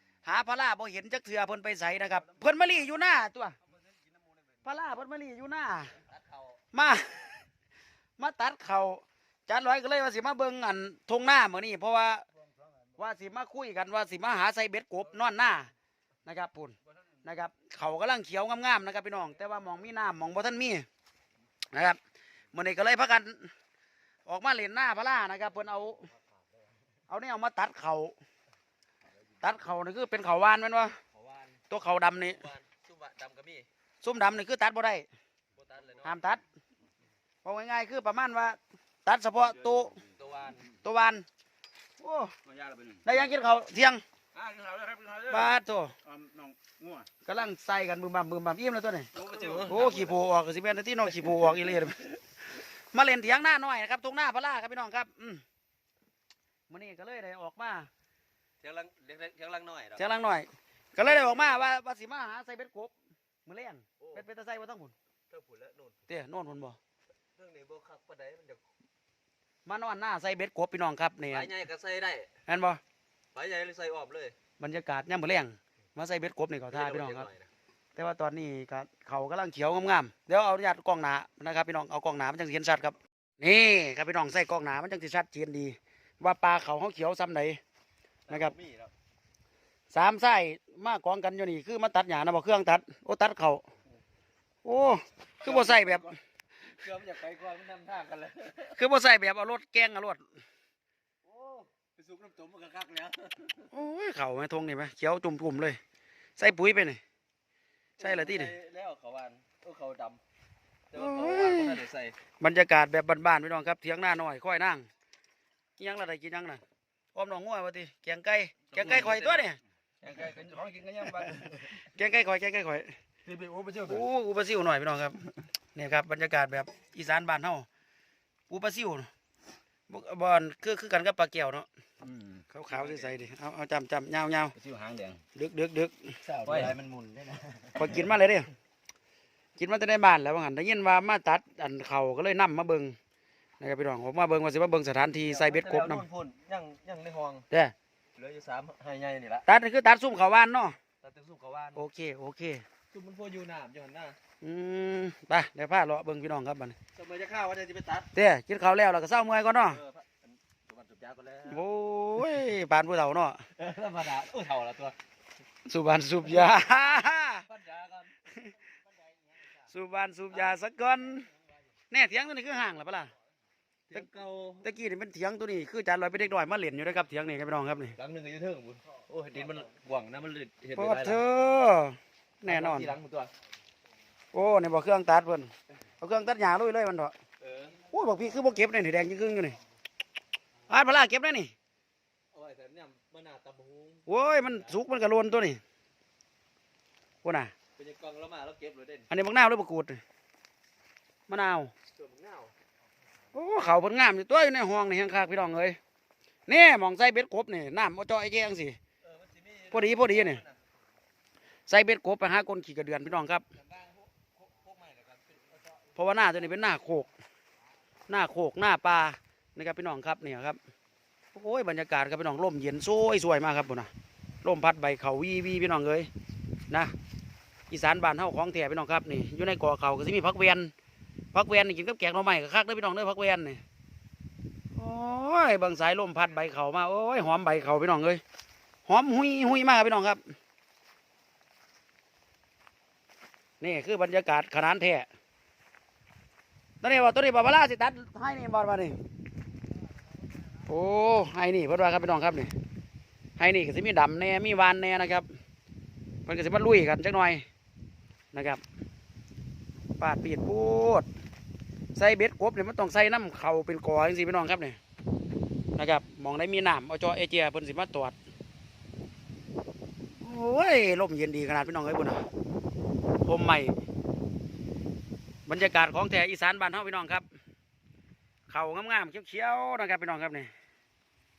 หาพระล่าบ่เห็นจักเถื่อเพิ่นไปใส่นะครับเพิ่นมาลีอยู่หน้าตัวพระล่าเพิ่นมาลีอยู่หน้ามามาตัดเขาจัดร้อยก็เลยว่าสิมาเบิ่งอันทงหน้าเมื่อนี้เพราะว่าว่าสิมาคุยกันว่าสิมาหาใส่เบ็ดกบนอนหน้านะครับปุ่นนะครับเขากำลังเขียวงามๆนะครับพี่น้อง แต่ว่ามองมีหน้ำมองบ่ทันมีนะครับ มื่อนี้ก็เลยพักกัน ออกมาเล่นหน้าพระล่านะครับเพิ่นเอา เอาเนี่ยเอามาตัดเขาตัดเขานี่คือเป็นเขาวานแม่นวะเขาวานตัวเขาดำนี่วานซุ่มวะดำก็มีซุ้มดำนี่คือตัดบ่ได้โบตันเลยเนาะห้ามตัดเอาง่ายๆคือประมาณว่า ตัดเฉพาะตัวตัววานตัววานโอ้มายาเราไปหนึ่งได้ยังกินเขาวเที่ยง อ่ากินข้าวเลยครับกินข้าวเลยบาดตัวอ่าน้องงัวกำลังใส่กันบึมบัมบึมบัมอิ่มแล้วตัวนี้โอ้ไปเจอโอ้ขี่โพออกก็สิเป็นที่น้องขี่โพออกอีเลยมาเล่นเถียงหน้าหน่อยนะครับตรงหน้าพระล่าครับพี่น้องครับอืมมื่อนี้ก็เลยได้ออกมาเทียงลังเทียงเทียงลังน้อยดอกเสียงลังหน่อย ก็เลยได้ออกมาว่าว่าสิมาหาใส่เบ็ดกบมือเล่นโอ้เป็ดเป็ดตะไส่ว่าต้องหุ่นเท่าผุนแล้วนู่นเตี้ยโน่นหุ่นบ่เรื่องนี้โบคักปะไดมันจะมานอนหน้าใส่เบ็ดกบพี่น้องครับนี่ไฟใหญ่ก็ใส่ได้เห็นบ่ ไฟใหญ่เลยใส่ออมเลยบรรยากาศย่ำมือแรงมาใส่เบ็ดกบนี่เขาท่าพี่น้องครับเดี๋ยวเดี๋ยวหน่อยนะแต่ว่าตอนนี้ก็เขากำลังเขียวงามๆเดี๋ยวเอาญาติกล้องหนานะครับพี่น้องเอากล้องหนามันจังสิเห็นชัดครับ นี่ครับพี่น้องใส่กล้องหนามันจังสิชัดเจนดี ว่าปลาเขาเขาเขียวซ้ำไหนนะครับมีแล้วสามไส้มากองกันอยู่นี่คือมาตัดหญ้านะบ่เครื่องตัดโอ้ตัดเขาโอ้คือบ่ใส่แบบเกือบอยากไปก่อนมันนำทางกันเลยคือบ่ใส่แบบเอารถแกงเอารถโอ้ ไปสูบน้ำต้มมันก็คักแล้วโอ้ยเขาไหมทงนี่ไหมเขียวจุ่มๆเลย ใส่ปุ๋ยไปนี่ใช่เหรอที่นี่ใส่แล้วเขาวานโอ้เขาดำแต่ว่าเขาวานก็ได้ใส่บรรยากาศแบบบ้านๆพี่น้องครับเถียงหน้าหน่อยค่อยนั่งอิหยังละได้กินหยังน่ะอ้อมหนองงัวว่าติแกงไก่แกงไก่ข่อยตัวเนี่ยยังไงกันของกินกันยังบ้างแกงไก่ข่อยแกงไก่ข่อยพี่ไปโอ้ไปเจอโอ้อูปลาซิวหน่อยพี่น้องครับเนี่ยครับบรรยากาศแบบอีสานบ้านเฮาอูปลาซิว บ่บอนคือคือกันกับปลาแก้วเนาะอืมขาวๆใสๆดิเอาเอาจำจำยาวไปซิวหางแดงๆดึกดึกดึกสาวด้วยมันหมุนได้นะพอกินมาเลยเด้กินมาแต่ในบ้านแล้วว่างั้นได้ยินว่ามาตัดอันเขาก็เลยนํมาเบิ่งนะครับพี่น้องผมมาเบิ่งว่าสิมาเบิ่งสถานที่ใส่เบ็ดกบนํแล้วพุ่นยังยังในห้องเด้อเหลืออยู่สามให้ใหญ่นี่ละตัดนี่คือตัดซุ่มเขาวานเนาะตัดตึกสู้เขาวานโอเคโอเค ซุ่มมันพวอยู่น้ำอยู่หันหน้าอืมไปเดี๋ยวพาเลาะเบิ่งพี่น้องครับบัดนี้สมัยจะข้าวว่าจะไปตัดเด้กินข้าวแล้วแล้วก็เศร้าเมื่อยก่อนเนาะเออพระอันสุวรรณสุบยาก็แล้วโอ้ยปานผู้เฒ่าเนาะเออธรรมดาเออเท่าละตัวสุบานสูบยาพันยากันสุบานสูบยาสักก่อนแน่เถียงตัวนี้คือห่างหรือเปล่า เถียงเก่าตะกี้นี่เป็นเถียงตัวนี้คือจานลอยไปเด็กน้อยมาเล่นอยู่นะครับเถียงนี่ครับพี่น้องครับนี่หลังหนึ่งก็จะเทิงบุญโอ้ยดินมันหว่างนะมันเลยเห็นพอได้เธอ แน่นอน ทีหลังหมดตัวโอ้นี่บอกเครื่องตัดเพิ่นเอาเครื่องตัดหญ้าลุยเลยมันเถอะเออโอ้ยบอกพี่คือบ่เก็บนี่นี่แดงยิ่งๆอยู่นี่อ่านพลาเก็บได้นี่เอาไว้แต่เนี่ยมันหนาตะบูโอ้ยมันสุกมันกระโลนตัวนี่โอ้น่ะ เป็นยังกล่องแล้วมาแล้วเก็บเลยเด่นอันนี้บักนาวหรือบักกูดนี่มะนาว ส่วนมึงเงาโอ้เขาเพิ่นงามอยู่ตัวอยู่ในห้องนี่แฮงคักพี่น้องเอ้ยนี่หมองใส่เบ็ดกบนี่น้ำเอาจ่อยแกงสิ เออมันสิมีพอดีพอดีนี่ ใส่เบ็ดกบไปหาคนขี่กระเดือนพี่น้องครับ เพราะว่าหน้าตัวนี้เป็นหน้าโคกหน้าโคกหน้าปลานะครับพี่น้องครับเนี่ยครับโอ้ยบรรยากาศครับพี่น้องร่มเย็นสวยสวยมากครับพุ่นะร่มพัดใบเขาวีวีพี่น้องเอ้ยนะอีสานบ้านเฮาของแท้พี่น้องครับนี่อยู่ในก่อเขาก็สิมีพักเวียนพักเวียนนี่กินกับแกงหน่อไม้ก็คักเด้อพี่น้องเด้อพักเวียนนี่โอ้ยบางสายลมพัดใบเขามาโอ้ยหอมใบเขาพี่น้องเอ้ยหอมหุยหุยมากครับพี่น้องครับ นี่คือบรรยากาศขนาดแท้ตอนนี้ว่าตัวนี้บาบาร่าสิตัดให้นี่บอลมานี่โอ้ให้นี่เพื่อนว่าครับพี่น้องครับนี่ให้นี่ก็สิมีดำแน่มีวานแน่นะครับเพิ่นก็สิมาลุยกันจักหน่อยนะครับปาดปีดพูดใส่เบ็ดกบเนี่ยมันต้องใส่น้ำเข่าเป็นกอจังซี่พี่น้องครับนี่นะครับมองได้มีน้ำเอาจอเอเจียเพิ่นสิมาตรวจโอ้ยลมเย็นดีขนาดพี่น้องเอ้ยบุญนะ ผมใหม่ บรรยากาศของแถอีสานบ้านเฮาพี่น้องครับ เขางามๆเขียวๆนะครับพี่น้องครับนี่